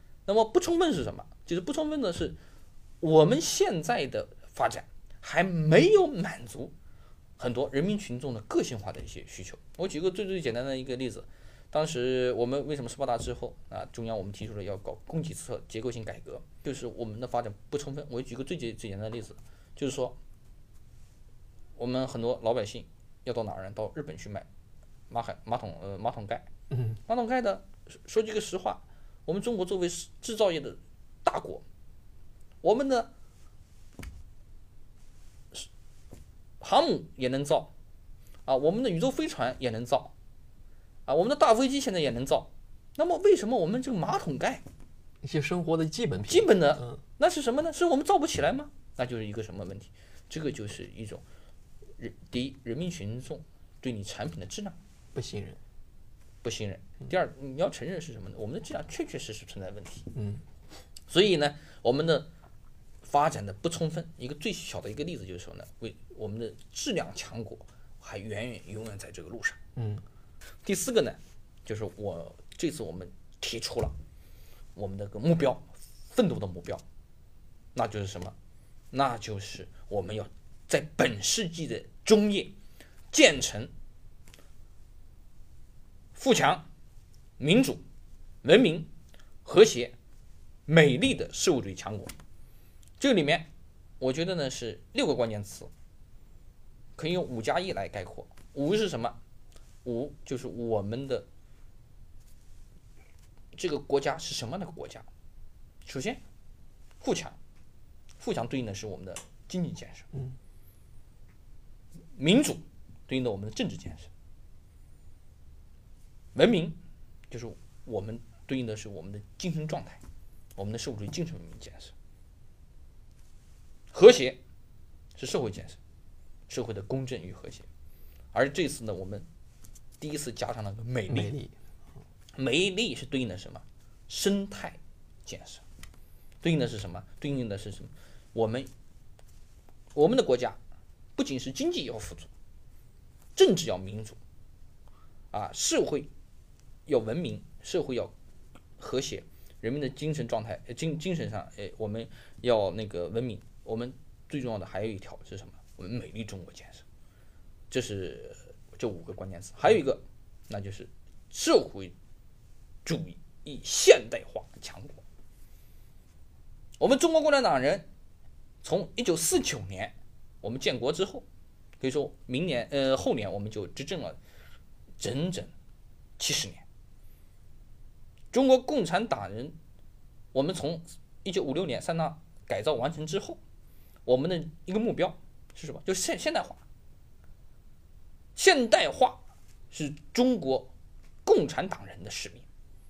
那么不充分是什么？就是不充分的是我们现在的发展还没有满足很多人民群众的个性化的一些需求。我举个最最简单的一个例子，当时我们为什么十八大之后啊，中央我们提出了要搞供给侧结构性改革，就是我们的发展不充分。我举个最简最简单的例子，就是说我们很多老百姓要到哪儿呢？到日本去买马海马桶呃马桶盖，嗯，马桶盖的说说句个实话，我们中国作为制造业的大国，我们的航母也能造，啊，我们的宇宙飞船也能造，啊，我们的大飞机现在也能造。那么为什么我们这个马桶盖一些生活的基本，基本的嗯那是什么呢？是我们造不起来吗？那就是一个什么问题？这个就是一种人第一，人民群众对你产品的质量不信任。不信任。第二，你要承认是什么呢？我们的质量确确实实存在问题。嗯，所以呢，我们的发展的不充分，一个最小的一个例子就是什么呢，为我们的质量强国还远远永远在这个路上。嗯，第四个呢，就是我这次我们提出了我们的个目标，奋斗的目标，那就是什么？那就是我们要在本世纪的中叶建成富强、民主、文明、和谐、美丽的社会主义强国。这里面，我觉得呢是六个关键词，可以用五加一来概括。五是什么？五就是我们的这个国家是什么样的国家？首先，富强，富强对应的是我们的经济建设，嗯，民主对应的我们的政治建设，文明就是我们对应的是我们的精神状态，我们的社会主义精神文明建设，和谐是社会建设，社会的公正与和谐，而这次呢，我们第一次加上了个美丽，美丽。美丽是对应的什么？生态建设，对应的是什么？对应的是什么？我们我们的国家不仅是经济要富足，政治要民主，啊，社会要文明，社会要和谐，人民的精神状态、呃精精神上，哎，我们要那个文明。我们最重要的还有一条是什么？我们美丽中国建设，这是这五个关键词。还有一个，那就是社会主义现代化强国。我们中国共产党人从一九四九年我们建国之后，可以说明年呃后年我们就执政了整整七十年。中国共产党人，我们从一九五六年三大改造完成之后，我们的一个目标是什么？就是现现代化。现代化是中国共产党人的使命。